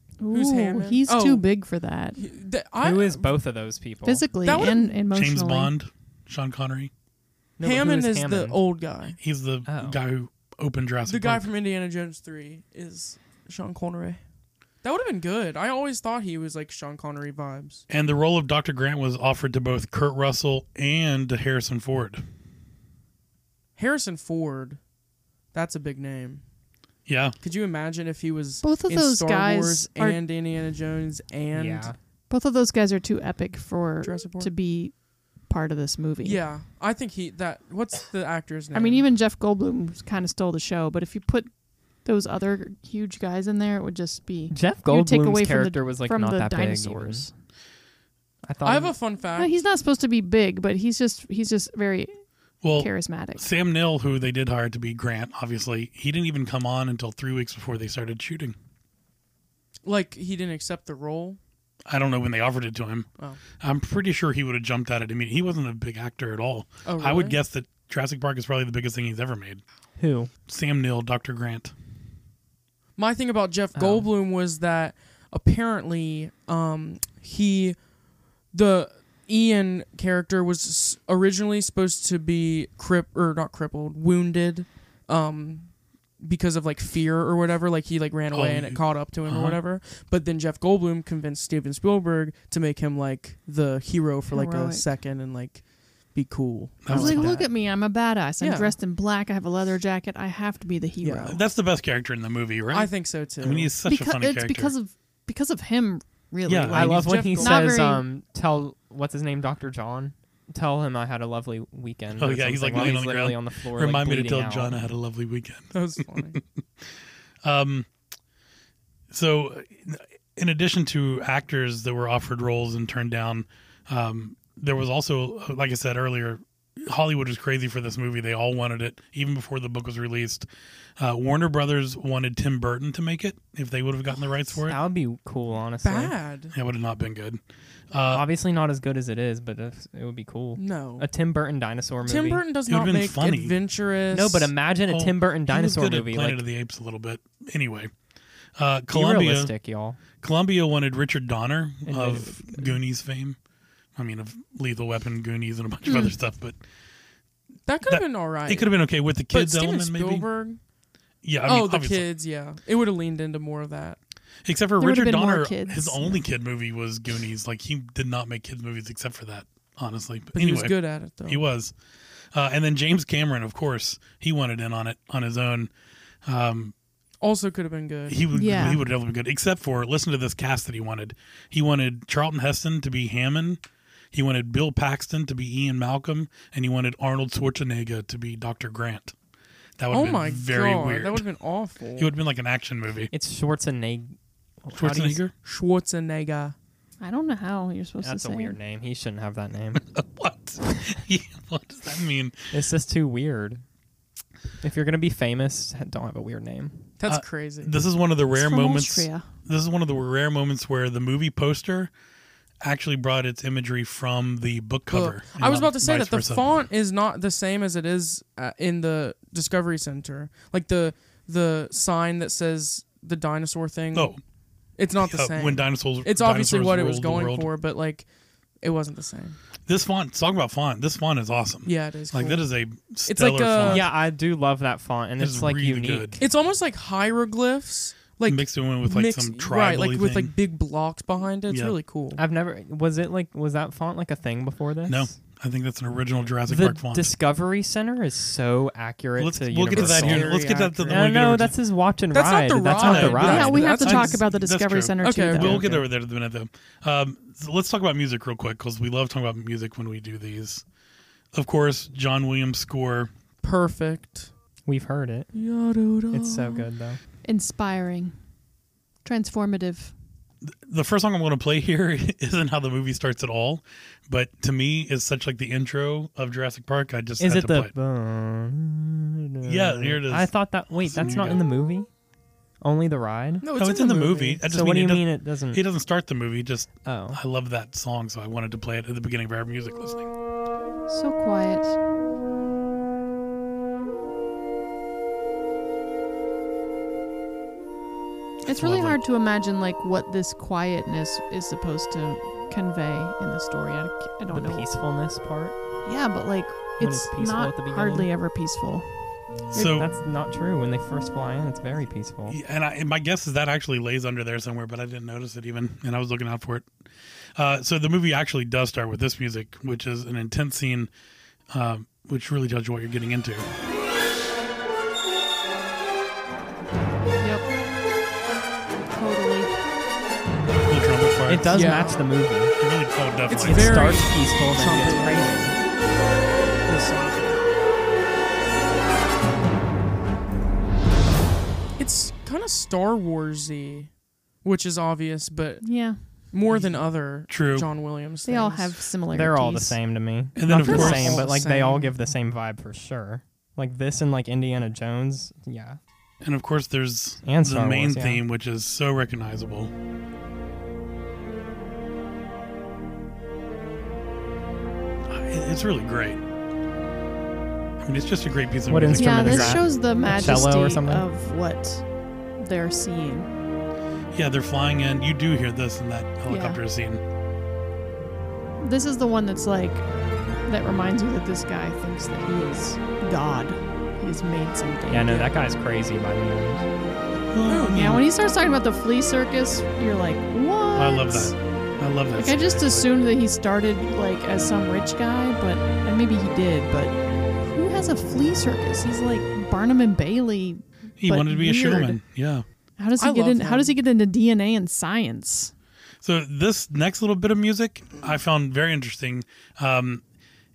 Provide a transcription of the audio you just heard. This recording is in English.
Who's Ooh, Hammond? He's Oh. too big for that He- th- I, Who is both of those people? physically That would've- and emotionally. James Bond, Sean Connery. No, but who Hammond is, the Hammond? old guy. He's the Oh. guy who opened Jurassic The guy Park. from Indiana Jones Three is Sean Connery. That would have been good. I always thought he was like Sean Connery vibes. and the role of Dr. Grant was offered to both Kurt Russell and Harrison Ford. Harrison Ford. That's a big name. Yeah. Could you imagine if he was Both of in those Star guys Wars are- and Indiana Jones and yeah. Both of those guys are too epic for Jurassic Park? to be part of this movie. Yeah, I think he that what's the actor's name? I mean, even Jeff Goldblum kind of stole the show, but if you put those other huge guys in there, it would just be Jeff you would take Goldblum's away character from the, was like from not the that dinosaurs. big. even. I thought. I have a fun fact. No, he's not supposed to be big, but he's just he's just very Well, charismatic. Sam Neill, who they did hire to be Grant, obviously, he didn't even come on until three weeks before they started shooting. like he didn't accept the role. I don't know when they offered it to him. Oh. I'm pretty sure he would have jumped at it. I mean, he wasn't a big actor at all. Oh, I would really? guess that Jurassic Park is probably the biggest thing he's ever made. who? Sam Neill, Dr. Grant. My thing about Jeff Oh. Goldblum was that apparently um, he, the Ian character was s- originally supposed to be crip or not crippled, wounded, um, because of like fear or whatever. Like he like ran away Oh, and it you- caught up to him or uh-huh. whatever. But then Jeff Goldblum convinced Steven Spielberg to make him like the hero for like a Heroic. second and like be cool. I I was like like, look at me, I'm a badass. I'm Yeah. dressed in black. I have a leather jacket. I have to be the hero. Yeah. That's the best character in the movie, right? I think so too. I mean, he's such a Because funny it's character. because of because of him, really. Yeah, I Like, love when Jeff he Goldblum- Not says, very- um, "Tell what's his name, Doctor John." Tell him I had a lovely weekend. Oh, or yeah, he's, like, something while laying he's on the literally ground. on the floor. like, Remind me to bleeding tell out. John I had a lovely weekend. that was funny. Um, so, in addition to actors that were offered roles and turned down, um, there was also, like I said earlier, Hollywood was crazy for this movie. They all wanted it, even before the book was released. Uh, Warner Brothers wanted Tim Burton to make it if they would have gotten the rights for it. That would be cool, honestly. Bad. That would have not been good. Uh, Obviously, not as good as it is, but if- it would be cool. No. A Tim Burton dinosaur movie. Tim Burton does It would've not been make funny. adventurous. No, but imagine a Oh, Tim he Burton was dinosaur good at movie. Planet Like, of the Apes a little bit. Anyway, uh, be Columbia realistic, y'all. Columbia wanted Richard Donner And uh, made it of Goonies fame. I mean, of Lethal Weapon, Goonies, and a Hmm. bunch of other stuff, but that could that- have been all right. it could have been okay with the but kids Steven element, maybe. Spielberg. Yeah, I mean, oh, the obviously. kids. Yeah, it would have leaned into more of that. Except for There would've Richard been more Donner, kids. his only kid movie was Goonies. Like he did not make kids movies except for that, honestly. But, But anyway, he was good at it though. He was. Uh, and then James Cameron, of course, he wanted in on it on his own. Um, also could have been good. He would Yeah. he would have been good. Except for listen to this cast that he wanted. He wanted Charlton Heston to be Hammond. He wanted Bill Paxton to be Ian Malcolm, and he wanted Arnold Schwarzenegger to be Dr. Grant. That would oh have my been very god, weird. that would have been awful. it would have been like an action movie. It's Schwarzenegger. How do you s- Schwarzenegger? Schwarzenegger. I don't know how you're supposed That's to a say. weird name. He shouldn't have that name. What? Yeah, what does that mean? it's just too weird. If you're gonna be famous, don't have a weird name. That's Uh, crazy. This is one of the It's rare from moments. Austria. This is one of the rare moments where the movie poster actually brought its imagery from the book But cover. and I was not about to say vice that the versa. font is not the same as it is uh, in the Discovery Center. Like the the sign that says the dinosaur thing. Oh, it's not the uh, same. when dinosaurs. it's obviously dinosaurs what it ruled was the going world. for, but like it wasn't the same. This font, talk about font. This font is awesome. Yeah, it is. Like cool. that is a like stellar a- font. yeah, I do love that font, and It's Uh, it's, like really unique. good. It's almost like hieroglyphs, like mixed in with like mixed- some tribal right, like thing. with like big blocks behind it. It's Yeah. really cool. I've never. Was it like? Was that font like a thing before this? no, I think that's an original Jurassic The Park font. Discovery Center is so accurate Let's to we'll get to that Universal. here. Let's get that to the when we No, get no, over to- that's his watch and That's not ride. the that's not the ride. ride. Yeah, we have to That's- talk about the that's Discovery true. Center Okay, too. though. We'll get over there in a minute though. Um, so let's talk about music real quick because we love talking about music when we do these. Of course, John Williams score. Perfect. We've heard it. It's It's so good though. Inspiring, transformative. The first song I'm going to play here isn't how the movie starts at all, but to me is such like the intro of Jurassic Park. I just Is had it to the? play it. Yeah, here it is. I thought that. Wait, So that's you not go. in the movie. Only the ride. No, Oh, it's, in, the movie. I just so what do mean you it does- mean it doesn't? He doesn't start the movie. Just oh, I love that song, so I wanted to play it at the beginning of our music listening. So quiet. It's really lovely. hard to imagine like what this quietness is supposed to convey in the story. I, I the don't know. peacefulness part. Yeah, but like When it's, it's peaceful not at the beginning. hardly ever peaceful. So that's not true. When they first fly in, it's very peaceful. Yeah, and, I, and my guess is that actually lays under there somewhere, but I didn't notice it even, and I was looking out for it. Uh, so the movie actually does start with this music, which is an intense scene, uh, which really tells you what you're getting into. Yep. Totally. Cool trumpet part. It does Yeah. match the movie. It really, oh, definitely. It Very starts peaceful, then it trumpet. gets crazy. This song. It's Star Warsy, which is obvious, but Yeah, more than other True. John Williams. they all things. have similarities. They're all the same to me. And then, Not of the course- same, but like they Same. all give the same vibe for sure. Like this and like Indiana Jones, yeah. And of course, there's And the Star main Wars, yeah. theme, which is so recognizable. I- It's really great. I mean, it's just a great piece of What music. Yeah, instrument is this that? shows the majesty cello or something? of what they're seeing. Yeah, they're flying in. You do hear this in that helicopter scene. This is the one that's like that reminds you that this guy thinks that he is God. He's made something. Yeah, no, that guy's crazy by the end. Yeah, when he starts talking about the flea circus, you're like, what? I love that. I love that. Like, I just scene. assumed that he started like as some rich guy, but and maybe he did. But who has a flea circus? He's like Barnum and Bailey. he but wanted to be a weird. showman. Yeah. How does he I get love in? How him. does he get into DNA and science? So this next little bit of music I found very interesting um,